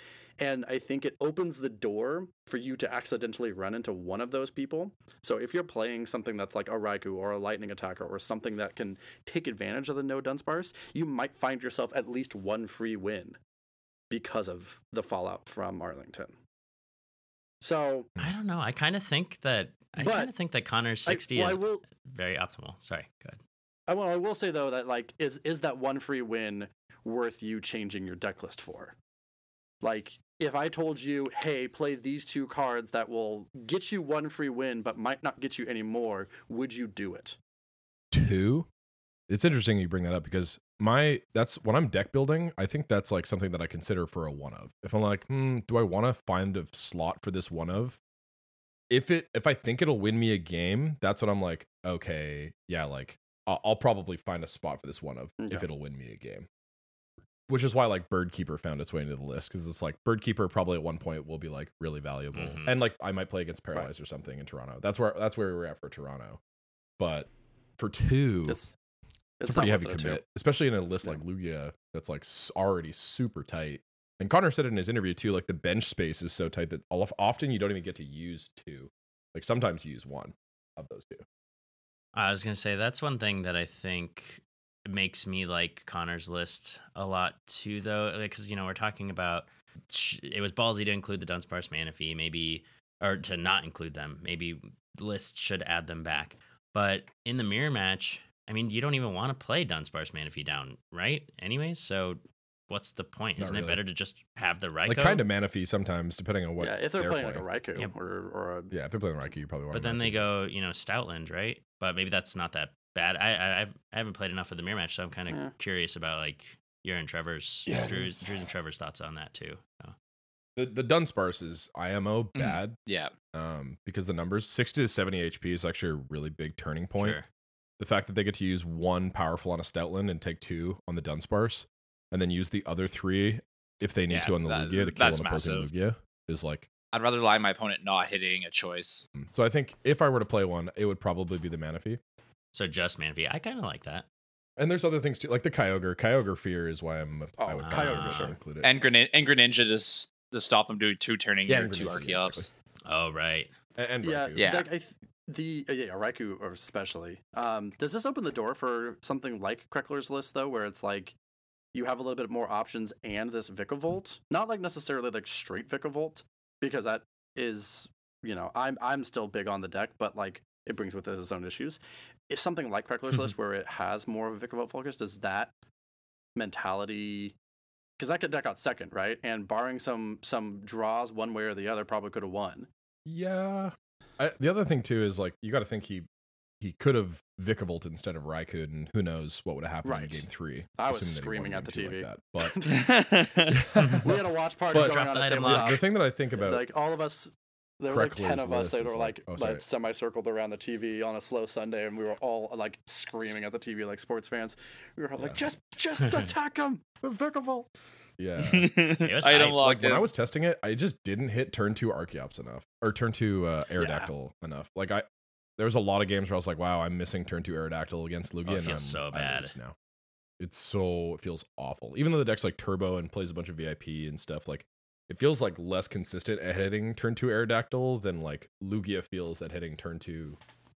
And I think it opens the door for you to accidentally run into one of those people. So if you're playing something that's like a Raikou or a Lightning Attacker or something that can take advantage of the no Dunsparce, you might find yourself at least one free win because of the fallout from Arlington. So I don't know. I kind of think that I But- kind of think that Connor's sixty I, well, is I will. very optimal. Sorry, go ahead. I will. I will say though that like is is that one free win worth you changing your deck list for? Like, if I told you, hey, play these two cards that will get you one free win, but might not get you any more, would you do it? Two. It's interesting you bring that up because my that's when I'm deck building. I think that's like something that I consider for a one of. If I'm like, hmm, do I want to find a slot for this one of? If it if I think it'll win me a game, that's when I'm like, okay, yeah, like I'll, I'll probably find a spot for this one of if Yeah. it'll win me a game. Which is why like Birdkeeper found its way into the list because it's like Birdkeeper probably at one point will be like really valuable Mhm. and like I might play against Paralyzed or something in Toronto. That's where that's where we were at for Toronto, but for two, It's it's, it's, a pretty not worth heavy it, too. commit, especially in a list Yeah. like Lugia that's like s- already super tight. And Connor said it in his interview too, like the bench space is so tight that of- often you don't even get to use two. Like sometimes you use one of those two. I was gonna say that's one thing that I think makes me like Connor's list a lot too, though, because you know we're talking about sh- it was ballsy to include the Dunsparce Manaphy, maybe or to not include them. Maybe lists should add them back. But in the mirror match, I mean, you don't even want to play Dunsparce Manaphy down, right? Anyways, so what's the point? Not Isn't it really. better to just have the Raikou? Like kind of Manaphy sometimes, depending on what. yeah, if they're, they're playing playing. like a Raikou Yep. or or a Yeah, if they're playing Raikou, you probably want. But then they go, you know, Stoutland, right? But maybe that's not that bad. I I, I've- I haven't played enough of the mirror match, so I'm kind of Yeah. curious about like your and Trevor's, Yeah, Drew's, there's- Drew's and Trevor's thoughts on that too. So, the the Dunsparce is IMO Mm. bad Yeah. um, because the numbers sixty to seventy HP is actually a really big turning point. Sure. the fact that they get to use one powerful on a Stoutland and take two on the Dunsparce, and then use the other three if they need Yeah, to on the that- Lugia to kill that's an opposing massive. Lugia is like. I'd rather lie my opponent not hitting a choice. mm. So I think if I were to play one, it would probably be the Manaphy. So just Manaphy, I kind of like that. And there's other things too, like the Kyogre. Kyogre fear is why I'm. I Oh, would Kyogre probably for sure. include it. And Grenin- and Greninja to, s- to stop them doing two turning Yeah, your and two Greninja, Archeops. yeah, Oh right, and, and yeah, Raikou. Yeah. Like, I th- the uh, yeah, Raikou or especially. Um, does this open the door for something like Kreckler's list though, where it's like you have a little bit more options and this Vicavolt, not like necessarily like straight Vicavolt, because that is you know I'm I'm still big on the deck, but like it brings with it its own issues. Is something like Kreckler's Mm-hmm. list where it has more of a Vicavolt focus? Does that mentality? Because that could deck out second, right? And barring some some draws one way or the other, probably could have won. Yeah. I, the other thing too is like you got to think he he could have Vicavolt instead of Raikou, and who knows what would have happened in Right. game three. I was assuming screaming that at he the won game TV. two like that, we had a watch party But- going Drop on the at item but the tabletop. thing that I think about Like all of us There was like Correctly ten is of us list that is were like- like, oh, sorry. like semicircled around the TV on a slow Sunday, and we were all like screaming at the TV like sports fans. We were all like, just just attack him with Vickerville. Yeah. was Item locked hype. like when in. I was testing it, I just didn't hit turn two Archeops enough or turn two uh, Aerodactyl enough. Like I, there was a lot of games where I was like, wow, I'm missing turn two Aerodactyl against Lugia. Oh, it and feels I'm- so I bad. lose now. It's so it feels awful. Even though the deck's like turbo and plays a bunch of VIP and stuff, like it feels like less consistent at hitting turn two Aerodactyl than like Lugia feels at hitting turn two